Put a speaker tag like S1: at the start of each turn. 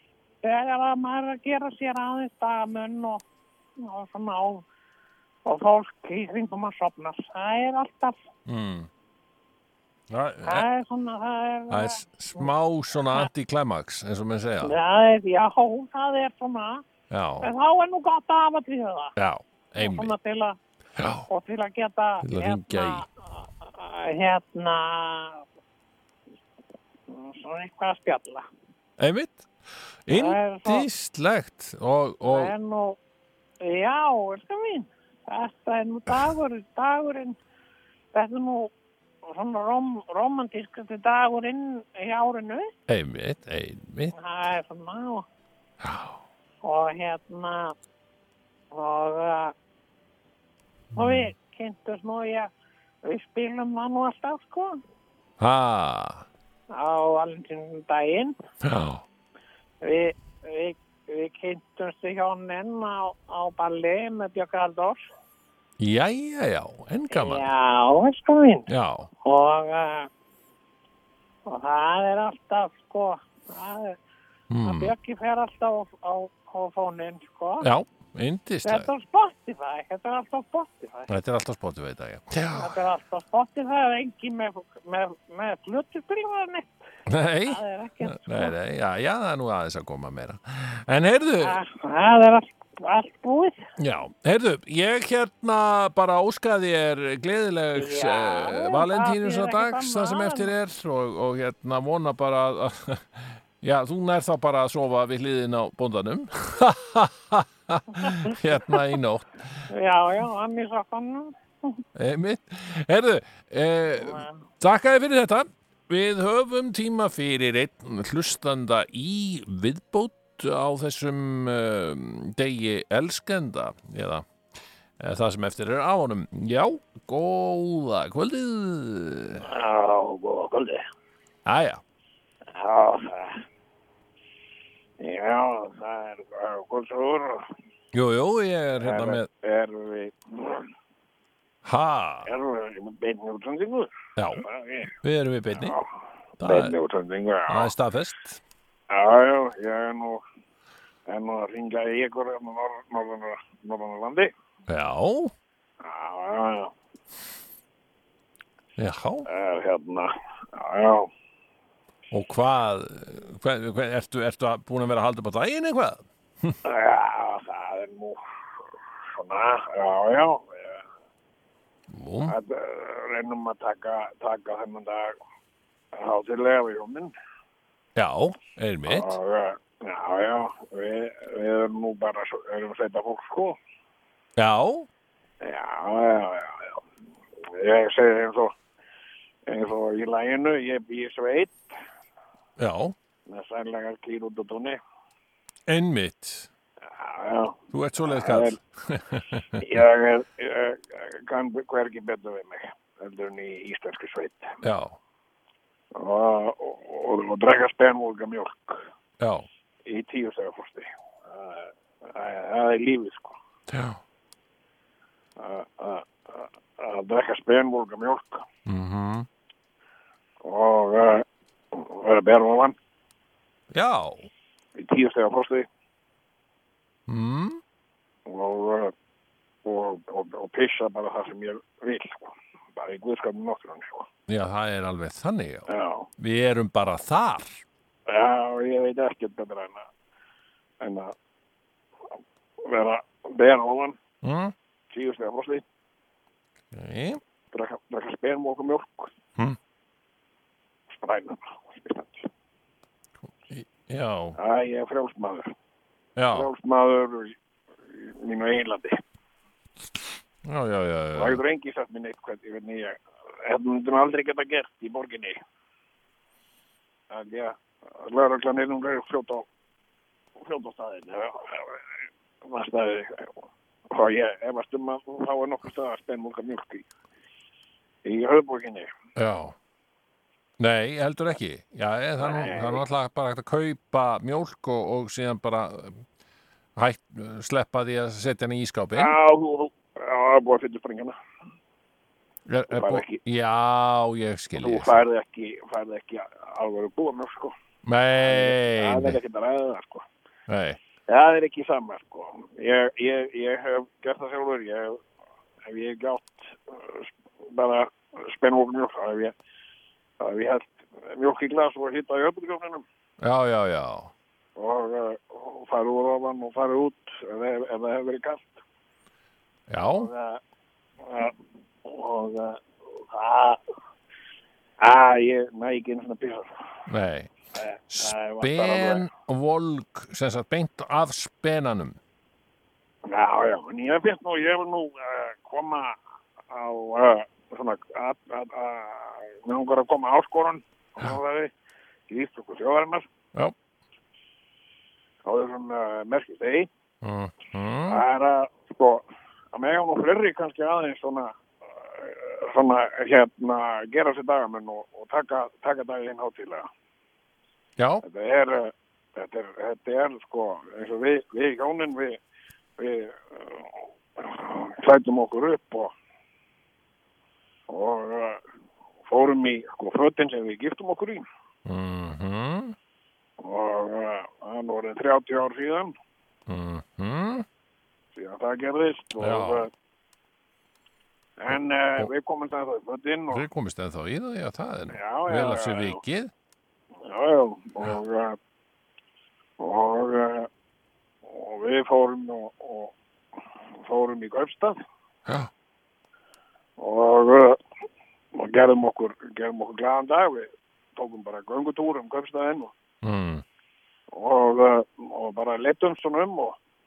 S1: þegar að maður er að gera sér aðeins dagamunn og, og svona og, og fólk í kringum að sopna. Það er alltaf,
S2: mm, það er,
S1: Það er svona, það er,
S2: það er smá svona antiklæmaks, eins og menn segja,
S1: það er, já, það er svona,
S2: já,
S1: en þá er nú gott að hafa til það,
S2: já, einmitt,
S1: svona til að,
S2: já,
S1: og til að geta,
S2: Til að hringja í.
S1: hérna, hérna, svona eitthvað að spjalla.
S2: Einmitt.
S1: er svo-
S2: Indislegt og, og
S1: Það er nú, já, elskar mín, þetta er nú dagurinn, dagurinn, þetta er nú svona rom, romantískasti dagurinn í árinu,
S2: einmitt, einmitt,
S1: það er svona og, og hérna og uh, og við kynntum nú ég við spilum það nú alltaf sko
S2: ha,
S1: á valentínum daginn
S2: já,
S1: við, við, við kynntumst í hjónin á, á balli með Björk Aldors
S2: jæja, já, enn gaman,
S1: já, sko mín
S2: já,
S1: og uh, og það er alltaf sko það er,
S2: mm,
S1: Björki fer alltaf á, á, á fónin sko
S2: já, indislegt,
S1: Þetta er spott Spotify, þetta er alltaf Spotify.
S2: Þetta er alltaf spotið veit að ég.
S1: Þetta er alltaf Spotify, það er engin með, með, með flutubílum eða neitt.
S2: Nei,
S1: Það er ekki
S2: nei, nei, já, já, það er nú aðeins að koma meira. En heyrðu,
S1: Það, það er allt, allt búið.
S2: já, heyrðu, ég hérna bara óskaði þér gleðilegs
S1: Já,
S2: uh,
S1: það þýðir
S2: valentínusadags,
S1: ekkert
S2: það sem
S1: annað.
S2: eftir er og, og hérna vona bara að, að Já, þú nær þá bara að sofa við hliðin á bóndanum hérna í nótt
S1: Já, já, hann er svo fannu.
S2: Einmitt. Herðu, eh, takkaði fyrir þetta. Við höfum tíma fyrir einn hlustanda í viðbót á þessum eh, degi elskenda eða eh, það sem eftir er á honum. Já, góða kvöldið.
S3: Já, góða kvöldi.
S2: Æja,
S3: Já, það... Já, það er uh, kultúr.
S2: jú, jú, ég er hérna með...
S3: Er við...
S2: Ha,
S3: Er við beinni útlendingur?
S2: já, við erum í beinni. Það er,
S3: Beinni útlendingur,
S2: það
S3: já.
S2: er staðfest.
S3: Já, já, ég er nú... Er nú að ringa í ykkur hérna norð- norðan- norðanlandi.
S2: Já,
S3: Já, já, já.
S2: já.
S3: Er hérna... Já, já.
S2: Og hvað, hvað, hvað ertu, ertu að- búin að vera að halda upp á daginn eitthvað?
S3: Já, það er nú... Svona, já, já. Ég
S2: Búm.
S3: að eh, reynum að taka, taka þennan dag hátilega við hjóminn
S2: Já, er mitt.
S3: og eh, já, já, við, við erum nú bara svo- erum sveita fólk sko
S2: Já,
S3: já, já, já, já ég segi eins og eins og í læginu, ég bý í sveit
S2: já,
S3: með sænlegar kýr út og tóni
S2: einmitt.
S3: já, já,
S2: Þú ert svo leið kall.
S3: ég, er- ég, ég kann hvergi betur við mig heldur en í íslenski sveit
S2: Já,
S3: og, og, og, og drekka spenvólga mjólk
S2: já,
S3: í tíu þegar fórsti það er lífið sko
S2: já.
S3: Að- að- að- að drekka spenvólga mjólk
S2: Mm
S3: og eh, vera bera ofan
S2: Já,
S3: í tíu þegar fórsti
S2: mm.
S3: og, eh, og, og, og pissa bara það sem ég vil sko. bara í guðskapnum náttúrunni sko.
S2: já, það er alveg þannig, já.
S3: já.
S2: Við erum bara þar.
S3: já, ég veit ekkert betra en að, en að vera bera ofan
S2: Mm.
S3: tíu þegar fórsti
S2: Okay.
S3: drekka, drekka spenvólga mjólk
S2: Mm.
S3: spræna spennandi
S2: Já,
S3: Æ, ég er frjálsmaður.
S2: já,
S3: Frjálsmaður í í mínu einlandi.
S2: já, já, já,
S3: Það
S2: já.
S3: getur engi sagt mér neitt hvernig, hvernig ég... Þetta myndum aldrei geta gert í borginni. Það er að lauruglan er núna fljóta á fljóta á staðinu. Það staði og ég efast um að þá er nokkur stað að spenna múlka mjölk í í höfðborginni.
S2: já. Nei, heldur ekki. Já, eh, það er nú- það er nú alltaf bara hægt að kaupa mjólk og, og síðan bara um, hætt, sleppa því að setja hann í ískápi.
S3: Já, þú- þú- já, það er búið að fylla springana.
S2: Er, er
S3: Þú færð
S2: bú-
S3: ekki-
S2: Já, ég skil
S3: Þú
S2: ég.
S3: færði ekki, færði ekki alveg búið sko.
S2: Nei,
S3: Það
S2: nei,
S3: er ekki að ræða það sko.
S2: nei,
S3: Það er ekki sama, sko. Ég, ég, ég hef gert það sjálfur, ég hef, hef ég gjátt uh, sp- bara spennvók mjólk, þá hef ég, þá hef ég held mjólk í glas og hittað í öfnugjóknunum
S2: já, já, já,
S3: og, uh, og farið úr ofan og farið út ef, það- ef það hefur verið kallt.
S2: já,
S3: Og, uh, og uh, það, að ég næ ekki einu svona písar.
S2: nei,
S3: það er vantar
S2: spen, volk, sem sagt, beint af spenanum,
S3: Já, já, en ég finnst nú, ég vil nú uh, koma á uh, svona, að, að, að, við langar að koma áskorun og það er í Ístöku þjóðarinnar
S2: já,
S3: á þessum uh, merkist eigi.
S2: mm
S3: Það er að, sko, að með hjá nú fleiri kannski aðeins svona, uh, svona, hérna, gera sér dagamenn og, og taka, taka daginn hátíðlega.
S2: já,
S3: Þetta er, eh, þetta er, þetta er sko, eins og við, við hjónin, við, við uh, klættum okkur upp og, og uh, fórum í sko fötin sem við giftum okkur í eh,
S2: mhm,
S3: og uh, hann voru 30 ár síðan,
S2: mhm,
S3: síðan þegar það gerðist og
S2: Já.
S3: uh, en uh,
S2: Og-
S3: við komum það í fötin og
S2: Þeir komist ennþá í það, já, það er nú
S3: Já, já,
S2: vel af sér
S3: já, já.
S2: vikið.
S3: já, já, og uh, og uh, og við fórum og, og fórum í Kaupstað
S2: Já,
S3: og, uh, og gerðum okkur gerðum okkur glæðan dag við tókum bara göngutúr um Kaupstaðinn og,
S2: mm.
S3: og, uh, og bara leittum svona um og,